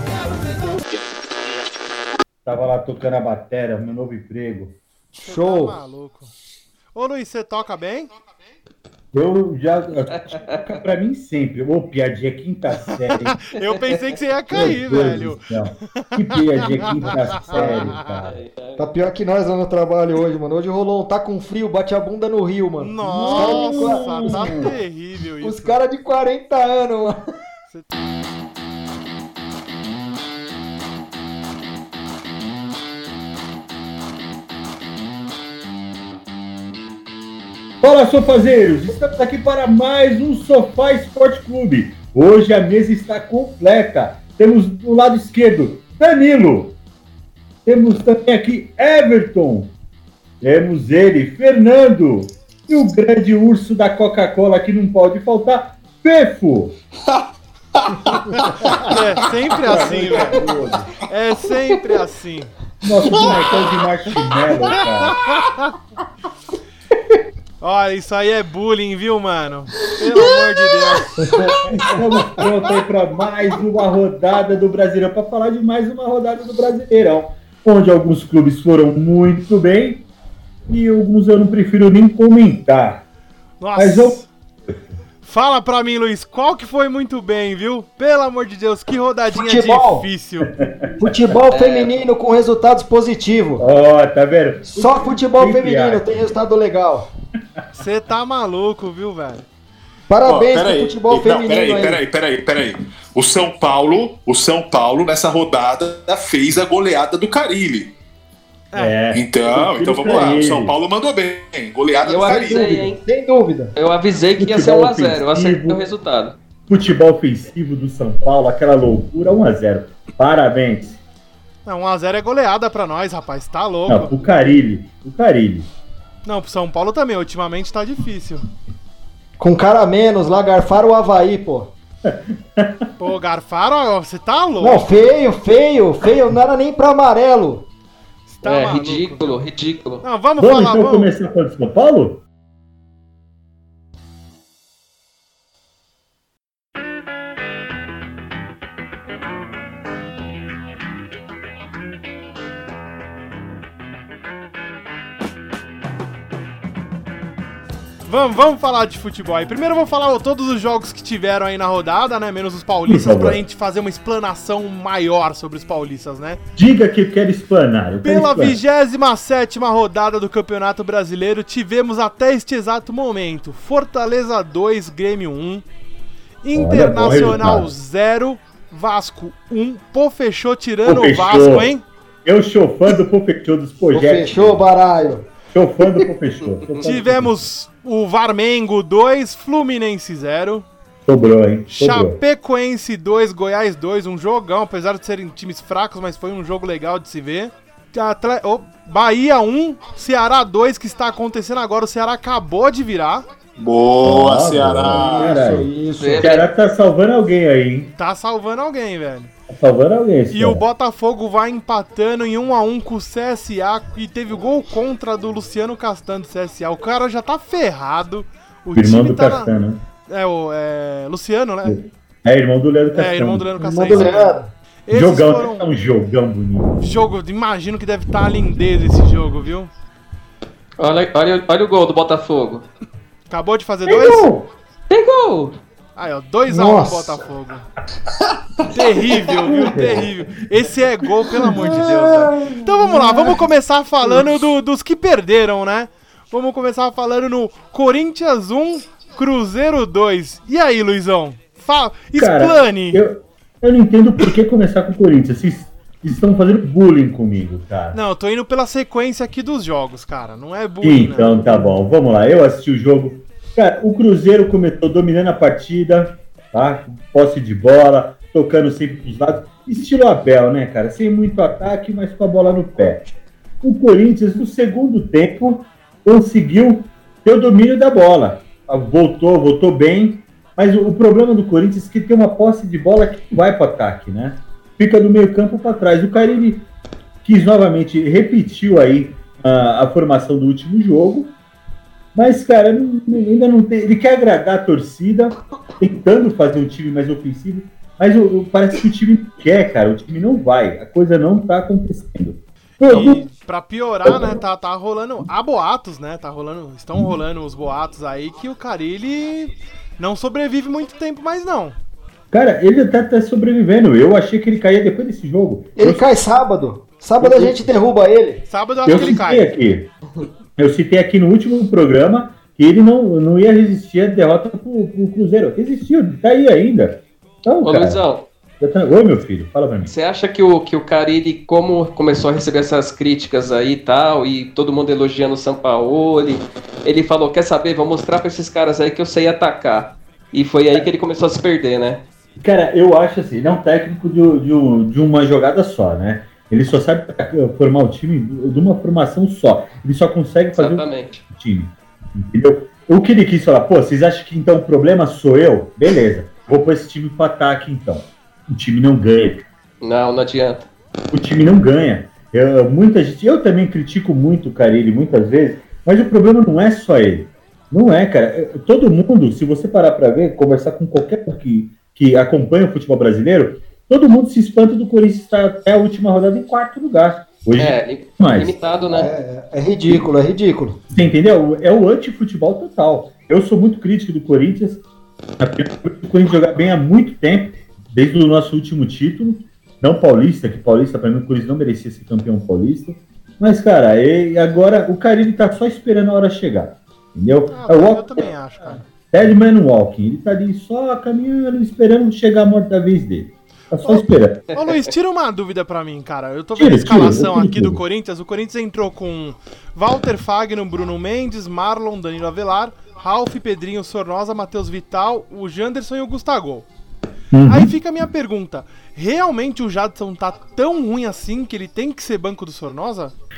Tava lá tocando a bateria, meu novo emprego. Show! Você tá maluco. Ô Luiz, você toca bem? Eu já. Toca pra mim sempre. Ô, piadinha quinta série. Eu pensei que você ia Meu cair, Deus velho. do céu. Que piadinha quinta série, cara. Tá pior que nós lá no trabalho hoje, mano. Hoje rolou um tá com frio, bate a bunda no rio, mano. Nossa, Os tá caras de, terrível qua- os isso. cara de 40 anos, mano. Fala, sofazeiros! Estamos aqui para mais um Sofá Esporte Clube. Hoje a mesa está completa. Temos do lado esquerdo Danilo. Temos também aqui Everton. Temos ele, Fernando. E o grande urso da Coca-Cola que não pode faltar, Pefo. É sempre assim, velho. É sempre assim. Nosso bonecão de marshmallow, cara. Olha, isso aí é bullying, viu, mano? Pelo amor de Deus. Estamos prontos aí para mais uma rodada do Brasileirão, para falar de mais uma rodada do Brasileirão, onde alguns clubes foram muito bem e alguns eu não prefiro nem comentar. Mas Nossa. eu- Fala pra mim, Luiz, qual que foi muito bem, viu? Pelo amor de Deus, que rodadinha Futebol. difícil. Futebol feminino com resultados positivos. Ó, tá vendo? Só futebol Sempre feminino acho. tem resultado legal. Você tá maluco, viu, velho? Ó, Parabéns pro peraí, futebol Não, feminino peraí, aí. peraí, peraí, peraí. O São Paulo, o São Paulo nessa rodada fez a goleada do Carilli. É. Então, então vamos lá. O São Paulo mandou bem. Goleada Eu do Carilli. avisei, avisei, hein? sem dúvida. Eu avisei que ia ser Futebol 1x0, eu acertei ofensivo. o resultado. Futebol ofensivo do São Paulo, aquela loucura, 1x0. Parabéns. Não, 1x0 é goleada pra nós, rapaz. Tá Não, louco. pro Carilli, pro Carilli. Não, pro São Paulo também. Ultimamente tá difícil. Com cara a menos, lá garfaram o Havaí, pô. Pô, garfaram, ó, você tá Não, louco. feio, feio, feio. Não era nem pra amarelo. Você tá é, maluco. ridículo, ridículo. Não, vamos, Vamos falar, então vamos. começar pelo São Paulo? Vamos, vamos falar de futebol aí. Primeiro eu vou falar ó, todos os jogos que tiveram aí na rodada, né? Menos os Por paulistas, favor. pra gente fazer uma explanação maior sobre os paulistas, né? Diga que eu quero explanar. Eu quero Pela explanar. 27 rodada do Campeonato Brasileiro, tivemos até este exato momento: Fortaleza 2, Grêmio 1, bom Internacional resultado. 0, Vasco 1. Pô, fechou tirando o Pô, Vasco, fechou. hein? Eu chofando pro fechou dos Pô, projetos. fechou, baralho. Chofando pro fechou. Chofando pro Tivemos o Varmengo 2, Fluminense 0. Sobrou, hein? Sobrou. Chapecoense 2, Goiás 2, um jogão, apesar de serem times fracos, mas foi um jogo legal de se ver. Atle- ô, Bahia 1, Ceará 2, que está acontecendo agora. O Ceará acabou de virar. Boa, Ah, Ceará. boa. Caralho. Isso, O isso. Ceará tá salvando alguém aí, hein? Tá salvando alguém, velho. Tá salvando alguém. E o Botafogo vai empatando em 1 a 1 com o CSA e teve o gol contra do Luciano Castan do CSA. O cara já tá ferrado. O Irmão do tá na- Castanho. É o é, Luciano, né? É, irmão do Leandro Castanho. É, irmão do Leandro Castan. Irmão do Leandro. Esses Jogão, foram- é um jogão bonito. Jogo, imagino que deve estar a lindeza esse jogo, viu? Olha, olha, olha o gol do Botafogo. Acabou de fazer Tem dois? gol! Tem gol! Aí, ó, 2x1 um Nossa. Botafogo. Terrível, viu? Terrível. Esse é gol, pelo amor de Deus. velho. Então vamos lá, vamos começar falando do- dos que perderam, né? Vamos começar falando no Corinthians 1, Cruzeiro 2. E aí, Luizão? Fala, Cara, explane. Eu, eu não entendo por que começar com o Corinthians. Vocês estão fazendo bullying comigo, cara. Não, eu tô indo pela sequência aqui dos jogos, cara. Não é bullying, não. Então tá bom, vamos lá. Eu assisti o jogo. Cara, o Cruzeiro começou dominando a partida, tá? Com Posse de bola, tocando sempre pros lados. Estilo Abel, né, cara? Sem muito ataque, mas com a bola no pé. O Corinthians, no segundo tempo, conseguiu ter o domínio da bola. Ah, Voltou, voltou bem. Mas o, o problema do Corinthians é que tem uma posse de bola que não vai pro ataque, né? Fica do meio campo para trás. O Carille quis novamente, repetiu aí a, a formação do último jogo. Mas, cara, não- não- ainda não tem. Ele quer agradar a torcida, tentando fazer um time mais ofensivo. Mas o- o- parece que o time não quer, cara. O time não vai. A coisa não tá acontecendo. E pra piorar, né, tá, tá rolando. Há boatos, né? Tá rolando. Estão rolando os boatos aí que o Carilli não sobrevive muito tempo mais, não. Cara, ele até tá sobrevivendo. Eu achei que ele caía depois desse jogo. Ele cai sábado. Sábado a gente derruba ele. Sábado eu acho Eu que ele citei cai. Ah, aqui. Eu citei aqui no último programa que ele não, não ia resistir à derrota pro, pro Cruzeiro. Resistiu, tá aí ainda. Então, Ô, cara, Luizão, já tá- Oi, meu filho, fala pra mim. você acha que o, que o Carilli, como começou a receber essas críticas aí e tal, e todo mundo elogiando o Sampaoli, ele falou, quer saber, vou mostrar pra esses caras aí que eu sei atacar. E foi aí que ele começou a se perder, né? Cara, eu acho assim, ele é um técnico de, de um- de uma jogada só, né? Ele só sabe formar o time de uma formação só. Ele só consegue fazer o Exatamente. time. Entendeu? O que ele quis falar, pô, vocês acham que então o problema sou eu? Beleza, vou pôr esse time pro ataque então. O time não ganha. Não, não adianta. O time não ganha. Eu, muita gente, eu também critico muito o Carilli muitas vezes, mas o problema não é só ele. Não é, cara. Eu- Todo mundo, se você parar pra ver, conversar com qualquer um que, que acompanha o futebol brasileiro, todo mundo se espanta do Corinthians estar até a última rodada em quarto lugar. Hoje é, É, li- mais. limitado, né? É, é ridículo, é ridículo. Você entendeu? É o anti-futebol total. Eu sou muito crítico do Corinthians. apenas porque O Corinthians joga bem há muito tempo, desde o nosso último título. Não paulista, que paulista, para mim, o Corinthians não merecia ser campeão paulista. Mas, cara, e agora o Carilli tá só esperando a hora chegar. Entendeu? Ah, é o eu walk, também acho, cara. dead man walking. Ele tá ali só caminhando, esperando chegar a morte da vez dele. Tá só esperando. Ô Luiz, tira uma dúvida pra mim, cara. Eu tô Tira, vendo a tira, eu escalação tiro aqui do tudo. Corinthians. O Corinthians entrou com Walter Fagner, Bruno Mendes, Marlon, Danilo Avelar, Ralf, Pedrinho, Sornosa, Matheus Vital, o Janderson e o Gustavo. Uhum. Aí fica a minha pergunta. Realmente o Jadson tá tão ruim assim que ele tem que ser banco do Sornosa?